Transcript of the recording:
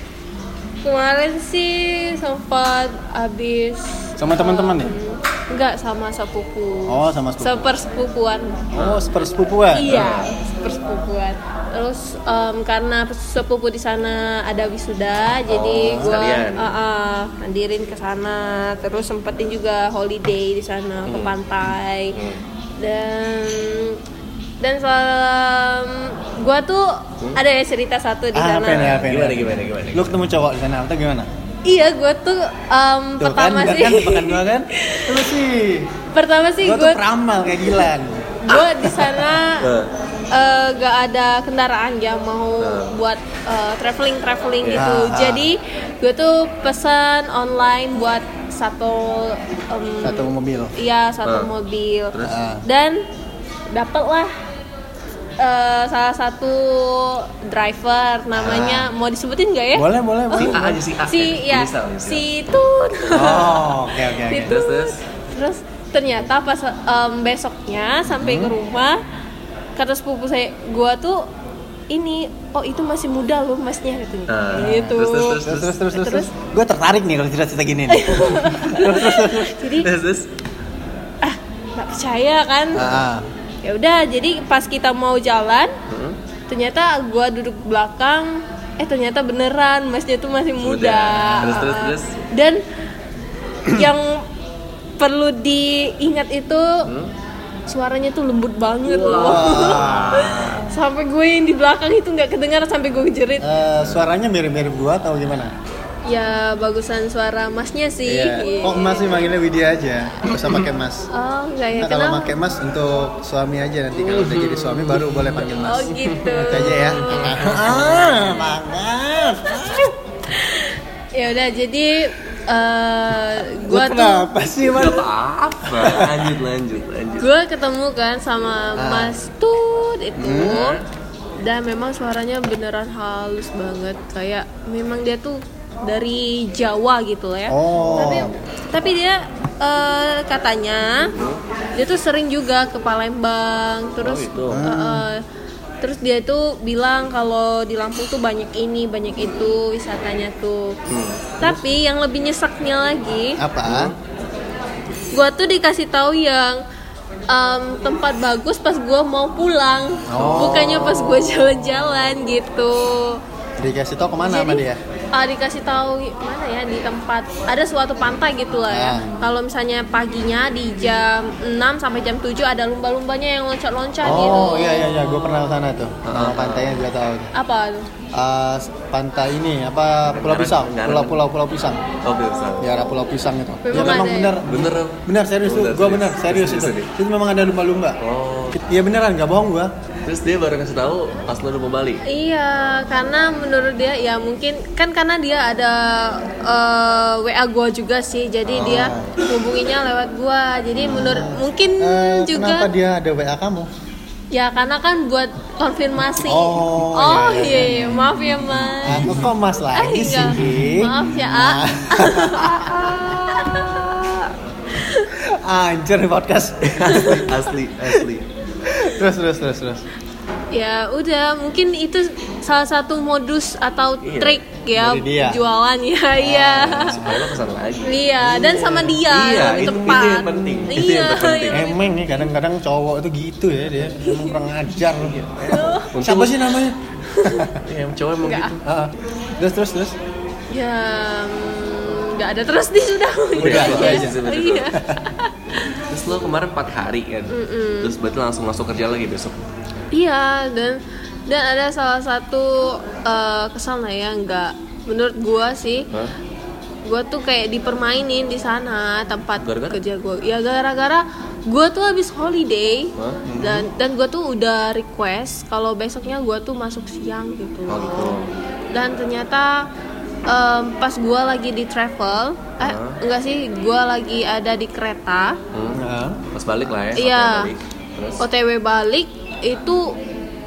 Kemarin sih sempat habis Sama teman-teman ya? enggak sama sepupu. Oh, sama sepupu. Sepersepupuan. Oh, seper sepupuan. Iya, sepersepupuan. Terus em, karena sepupu di sana ada wisuda, jadi Oh, gua sekalian. eh, eh, mandirin ke sana. Terus sempetin juga holiday di sana Hmm. ke pantai. Dan dan soal gua tuh ada ya cerita satu di Hmm. Ah, apa sana. nih, apa nih? Gimana, gimana, gimana? Lu ketemu cowok di sana atau gimana? Iya, gue tuh em, Tuh pertama kan, sih, kan tebakan gue kan? Lu sih, pertama gue sih gue tuh peramal kayak Gilan. gue di sana Eh. eh, gak ada kendaraan ya mau Eh. buat traveling Iya. traveling gitu. Ah, ah. Jadi gue tuh pesan online buat satu em, Satu mobil. iya Eh. satu mobil Terus? Ah. dan dapatlah eh, salah satu driver namanya mau disebutin gak ya? Ah. Boleh, ah, eh, boleh, Si boleh. A aja, si A. Si ya Inisial, inisial. si Tun. Oh, oke, oke, oke. Itu. Terus, terus? Gitu. Terus ternyata pas em, besoknya sampai Hmm? ke rumah kata sepupu saya gua tuh ini oh itu masih muda loh masnya katanya. Ah, gitu. terus, terus, terus. terus terus terus terus, Terus? gue tertarik nih kalau cerita cerita gini nih Jadi Terus, terus? nggak percaya kan. Ah, Ya udah jadi pas kita mau jalan Hmm? ternyata gua duduk belakang eh ternyata beneran masnya tuh masih muda. Muda. Terus, terus, Ah. terus. Dan yang perlu diingat itu Hmm? suaranya tuh lembut banget loh. ah. sampai gue yang di belakang itu nggak kedengar sampai gue jerit eh, suaranya mirip mirip gue atau gimana ya bagusan suara masnya sih Iya. kok mas sih manggilnya Widya aja nggak usah pakai mas oh nggak ya nah, kalau kenapa pakai mas untuk suami aja nanti kalau udah jadi suami baru boleh panggil mas oh gitu Itu aja ya ah banget ya udah jadi eh gue gue tuh kenapa sih mas Gak apa-apa. Lanjut, lanjut, lanjut. gue ketemu kan Ah. sama Hmm. mas Tut itu dan memang suaranya beneran halus banget kayak memang dia tuh dari Jawa gitu ya Oh. tapi tapi dia eh, katanya dia tuh sering juga ke Palembang terus gitu. Oh, eh, eh, terus dia tuh bilang kalau di Lampung tuh banyak ini banyak itu wisatanya tuh Hmm. tapi yang lebih nyeseknya Ah. lagi Apa? gua tuh dikasih tahu yang em, tempat bagus pas gua mau pulang Oh. bukannya pas gua jalan-jalan gitu Dikasih tau kemana sama dia? ah, dikasih tahu mana ya di tempat ada suatu pantai gitu lah ya Ah. kalau misalnya paginya di jam 6 sampai jam 7 ada lumba-lumbanya yang loncat-loncat gitu Oh iya iya iya, gue pernah ke sana tuh. Nama pantainya gue tahu. apa tuh? Eh, pantai ini apa Pulau Ngaran- Pisang? Ngaran. Pulau Pulau Pulau Pisang. Oke, besar. Di arah Pulau Pisang itu. Ya Memang memang ada ya? bener Bener. Bener serius tuh, Bener, gue bener serius Serius, itu. serius. Itu memang ada lumba-lumba. Oh. Iya beneran, gak bohong gue. Terus dia baru ngasih tahu pas lu udah mau balik. Iya, karena menurut dia ya mungkin kan karena dia ada eh, WA gua juga sih, jadi dia hubunginya lewat gua. Jadi menurut mungkin Eh, Kenapa Hmm, juga dia ada WA kamu? ya karena kan buat konfirmasi. Oh, Oh, iya, iya, iya, iya. maaf ya mas. Aku Ah, kok mas lagi iya. sih. Maaf ya, Ah. Nah. Anjir nih podcast. asli, asli. terus terus terus terus. Ya udah, mungkin itu salah satu modus atau Iya, trik ya dari dia. jualan ya, iya. Supaya lo pesan lagi. Iya, dan sama dia Iya, lebih itu- tepat. itu yang penting. Iya, Itu yang terpenting. iya. Emang nih kadang-kadang cowok itu gitu ya dia. Emang kurang ajar. gitu. Untung- Siapa sih namanya? Iya, cowok emang Nggak. gitu. Ah, ah. terus terus terus. Ya mm, nggak ada terus nih sudah. Udah, Gitu udah ya. aja, sudah, sudah. Iya. Terus lo kemarin 4 hari kan. Terus berarti langsung masuk kerja lagi besok. Iya dan dan ada salah satu eh, kesan lah ya nggak menurut gua sih Hah? gua tuh kayak dipermainin di sana tempat Gara-gara? kerja gua ya gara-gara gua tuh habis holiday Hah? dan dan gua tuh udah request kalau besoknya gua tuh masuk siang gitu Oh, gitu. dan ternyata em, pas gua lagi di travel eh Hah? enggak sih gua lagi ada di kereta Hmm. Ah. Pas balik lah ya. Iya. hotel balik. Terus OTW balik itu